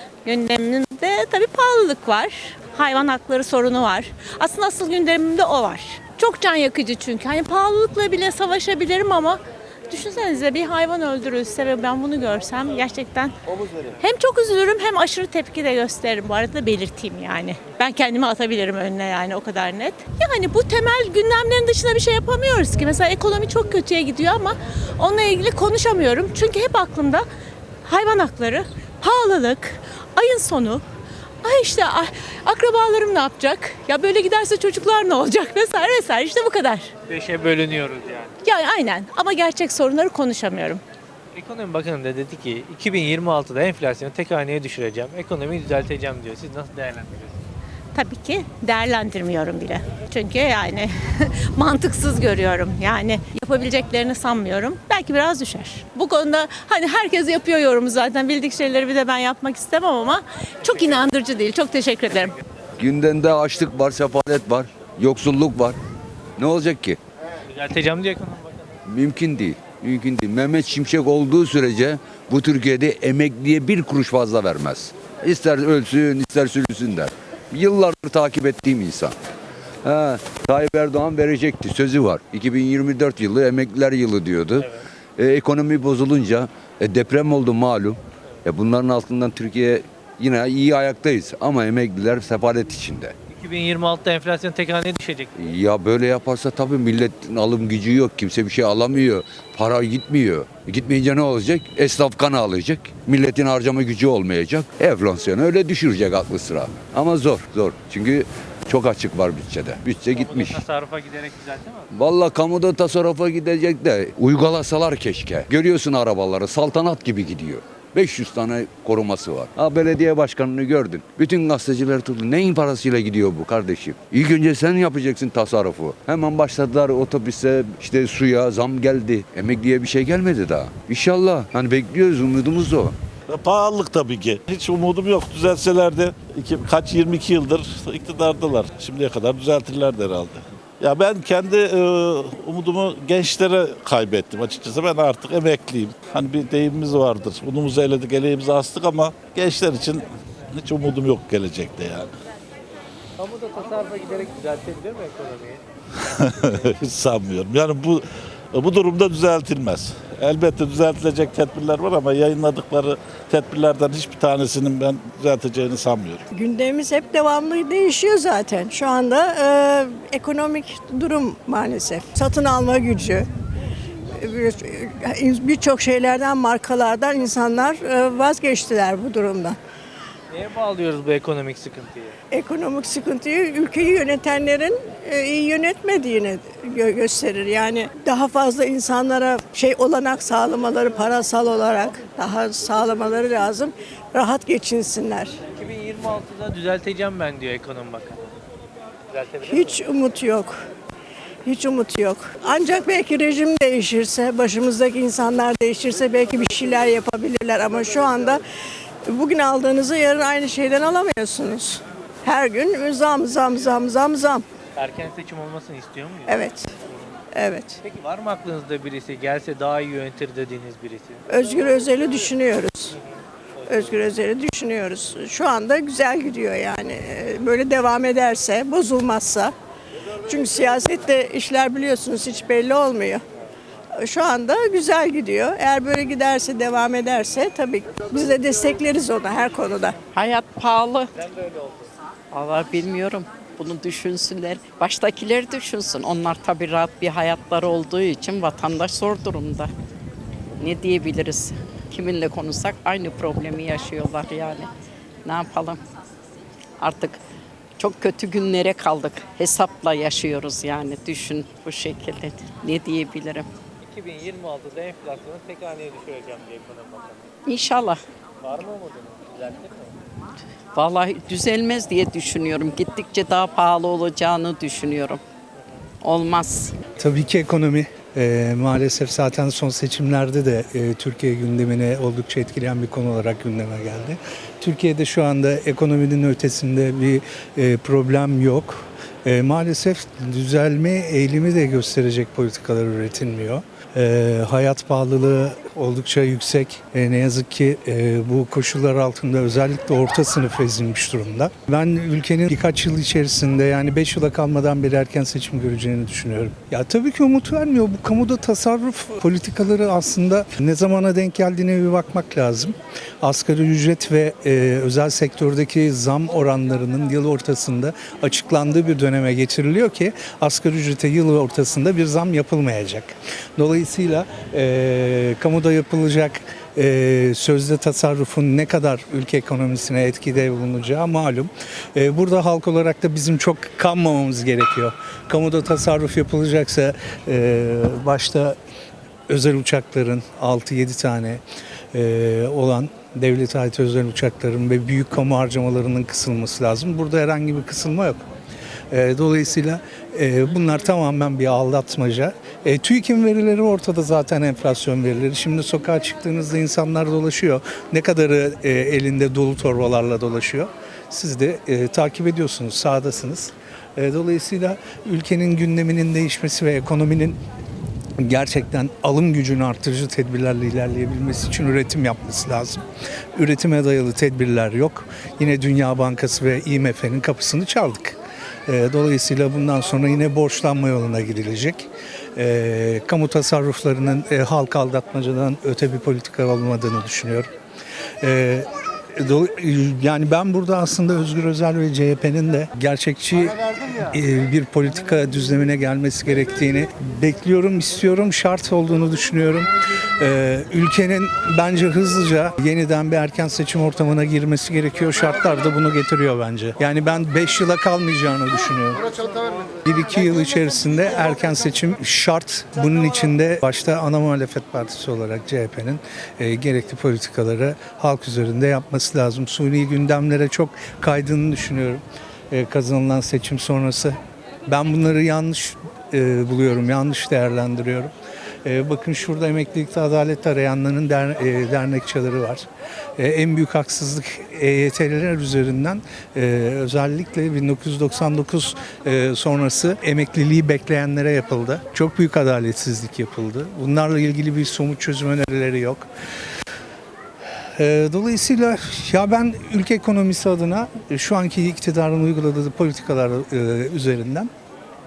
Gündemimde tabii pahalılık var. Hayvan hakları sorunu var. Aslında asıl gündemimde o var. Çok can yakıcı çünkü. Hani pahalılıkla bile savaşabilirim ama düşünsenize bir hayvan öldürülse ve ben bunu görsem gerçekten hem çok üzülürüm hem aşırı tepki de gösteririm. Bu arada belirteyim yani. Ben kendimi atabilirim önüne yani o kadar net. Yani bu temel gündemlerin dışında bir şey yapamıyoruz ki. Mesela ekonomi çok kötüye gidiyor ama onunla ilgili konuşamıyorum. Çünkü hep aklımda hayvan hakları, pahalılık, ayın sonu, ay işte akrabalarım ne yapacak? Ya böyle giderse çocuklar ne olacak vesaire vesaire işte bu kadar. Beşe bölünüyoruz yani. Yani aynen ama gerçek sorunları konuşamıyorum. Ekonomi Bakanı da dedi ki 2026'da enflasyonu tek haneye düşüreceğim. Ekonomiyi düzelteceğim diyor. Siz nasıl değerlendiriyorsunuz? Tabii ki değerlendirmiyorum bile. Çünkü yani mantıksız görüyorum. Yani yapabileceklerini sanmıyorum. Belki biraz düşer. Bu konuda hani herkes yapıyor yorumu zaten. Bildik şeyleri bir de ben yapmak istemem ama çok inandırıcı değil. Çok teşekkür ederim. Gündemde açlık var, sefalet var, yoksulluk var. Ne olacak ki? Düzelteceğim Bakanı. Mümkün değil. Mümkün değil. Mehmet Şimşek olduğu sürece bu Türkiye'de emekliye bir kuruş fazla vermez. İster ölsün, ister sürülsün der. Yıllardır takip ettiğim insan. Ha, Tayyip Erdoğan verecekti. Sözü var. 2024 yılı emekliler yılı diyordu. E, ekonomi bozulunca e, deprem oldu malum. E, bunların altından Türkiye yine iyi ayaktayız. Ama emekliler sefalet içinde. 2026'da enflasyon tek haneye düşecek. Ya böyle yaparsa tabii milletin alım gücü yok. Kimse bir şey alamıyor. Para gitmiyor. Gitmeyince ne olacak? Esnaf kan ağlayacak. Milletin harcama gücü olmayacak. Enflasyonu öyle düşürecek aklı sıra. Ama zor, zor. Çünkü çok açık var bütçede. Bütçe gitmiş. Tasarrufa giderek düzeltemez mi? Vallahi kamuda tasarrufa gidecek de uygulasalar keşke. Görüyorsun arabaları saltanat gibi gidiyor. 500 tane koruması var. Ha belediye başkanını gördün. Bütün gazeteciler tuttu. Neyin parasıyla gidiyor bu kardeşim? İlk önce sen yapacaksın tasarrufu. Hemen başladılar otobüse işte suya zam geldi. Emekliye bir şey gelmedi daha. İnşallah. Hani bekliyoruz umudumuz o. Pahalılık tabii ki. Hiç umudum yok. Düzelselerdi iki, kaç 22 yıldır iktidardalar. Şimdiye kadar düzeltirlerdi herhalde. Ya ben kendi e, umudumu gençlere kaybettim açıkçası. Ben artık emekliyim. Hani bir deyimimiz vardır. Unumuzu eledik, eleğimizi astık ama gençler için hiç umudum yok gelecekte yani. Kamuda tasarrufa giderek düzeltebilir mi ekonomiyi? hiç sanmıyorum. Yani bu bu durumda düzeltilmez. Elbette düzeltilecek tedbirler var ama yayınladıkları tedbirlerden hiçbir tanesinin ben düzelteceğini sanmıyorum. Gündemimiz hep devamlı değişiyor zaten. Şu anda e, ekonomik durum maalesef. Satın alma gücü, e, birçok şeylerden, markalardan insanlar e, vazgeçtiler bu durumdan. Neye bağlıyoruz bu ekonomik sıkıntıyı? Ekonomik sıkıntıyı ülkeyi yönetenlerin e, iyi yönetmediğini gö- gösterir. Yani daha fazla insanlara şey olanak sağlamaları, parasal olarak daha sağlamaları lazım. Rahat geçinsinler. 2026'da düzelteceğim ben diyor ekonomi bakanı. Düzeltebilir mi? Hiç umut yok. Hiç umut yok. Ancak belki rejim değişirse, başımızdaki insanlar değişirse belki bir şeyler yapabilirler. Ama şu anda bugün aldığınızı yarın aynı şeyden alamıyorsunuz. Her gün zam zam zam zam zam. Erken seçim olmasını istiyor muyuz? Evet. Evet. Peki var mı aklınızda birisi gelse daha iyi yönetir dediğiniz birisi? Özgür Özel'i düşünüyoruz. Özgür Özel'i düşünüyoruz. Şu anda güzel gidiyor yani. Böyle devam ederse, bozulmazsa. Çünkü siyasette işler biliyorsunuz hiç belli olmuyor. Şu anda güzel gidiyor. Eğer böyle giderse, devam ederse tabii biz de destekleriz onu her konuda. Hayat pahalı. Allah bilmiyorum. Bunu düşünsünler. Baştakiler düşünsün. Onlar tabii rahat bir hayatları olduğu için vatandaş zor durumda. Ne diyebiliriz? Kiminle konuşsak aynı problemi yaşıyorlar yani. Ne yapalım? Artık çok kötü günlere kaldık. Hesapla yaşıyoruz yani. Düşün bu şekilde. Ne diyebilirim? 2026'da enflasyonu tek haneye düşüreceğim diye ekonomi bakanı. İnşallah. Var mı umudunuz? Düzeltir mi? Vallahi düzelmez diye düşünüyorum. Gittikçe daha pahalı olacağını düşünüyorum. Olmaz. Tabii ki ekonomi. Ee, maalesef zaten son seçimlerde de e, Türkiye gündemine oldukça etkileyen bir konu olarak gündeme geldi. Türkiye'de şu anda ekonominin ötesinde bir e, problem yok. E, maalesef düzelme eğilimi de gösterecek politikalar üretilmiyor. E, hayat pahalılığı oldukça yüksek. E, ne yazık ki e, bu koşullar altında özellikle orta sınıf ezilmiş durumda. Ben ülkenin birkaç yıl içerisinde yani 5 yıla kalmadan bir erken seçim göreceğini düşünüyorum. Ya tabii ki umut vermiyor. Bu kamuda tasarruf politikaları aslında ne zamana denk geldiğine bir bakmak lazım. Asgari ücret ve e, özel sektördeki zam oranlarının yıl ortasında açıklandığı bir döneme getiriliyor ki asgari ücrete yıl ortasında bir zam yapılmayacak. Dolayısıyla e, kamuda yapılacak e, sözde tasarrufun ne kadar ülke ekonomisine etkide bulunacağı malum. E, burada halk olarak da bizim çok kanmamamız gerekiyor. Kamuda tasarruf yapılacaksa e, başta özel uçakların 6-7 tane e, olan devlete ait özel uçakların ve büyük kamu harcamalarının kısılması lazım. Burada herhangi bir kısılma yok. E, dolayısıyla e, bunlar tamamen bir aldatmaca. E, TÜİK'in verileri ortada zaten enflasyon verileri. Şimdi sokağa çıktığınızda insanlar dolaşıyor. Ne kadarı e, elinde dolu torbalarla dolaşıyor. Siz de e, takip ediyorsunuz, sahadasınız. E, dolayısıyla ülkenin gündeminin değişmesi ve ekonominin gerçekten alım gücünü artırıcı tedbirlerle ilerleyebilmesi için üretim yapması lazım. Üretime dayalı tedbirler yok. Yine Dünya Bankası ve IMF'nin kapısını çaldık. E, Dolayısıyla bundan sonra yine borçlanma yoluna girilecek. E, kamu tasarruflarının e, halk aldatmacadan öte bir politika olmadığını düşünüyorum. E, do- yani ben burada aslında Özgür Özel ve CHP'nin de gerçekçi e, bir politika düzlemine gelmesi gerektiğini bekliyorum, istiyorum, şart olduğunu düşünüyorum. E, Ülkenin bence hızlıca yeniden bir erken seçim ortamına girmesi gerekiyor. Şartlar da bunu getiriyor bence. Yani ben 5 yıla kalmayacağını düşünüyorum. 1-2 yıl içerisinde erken seçim şart. Bunun içinde başta ana muhalefet partisi olarak CHP'nin e, gerekli politikaları halk üzerinde yapması lazım. Suni gündemlere çok kaydığını düşünüyorum e, kazanılan seçim sonrası. Ben bunları yanlış e, buluyorum, yanlış değerlendiriyorum. E, bakın şurada emeklilikte adalet arayanların e, dernekçaları var. E, en büyük haksızlık EYT'liler üzerinden e, özellikle 1999 e, sonrası emekliliği bekleyenlere yapıldı. Çok büyük adaletsizlik yapıldı. Bunlarla ilgili bir somut çözüm önerileri yok. Ee, Dolayısıyla ya ben ülke ekonomisi adına şu anki iktidarın uyguladığı politikalar üzerinden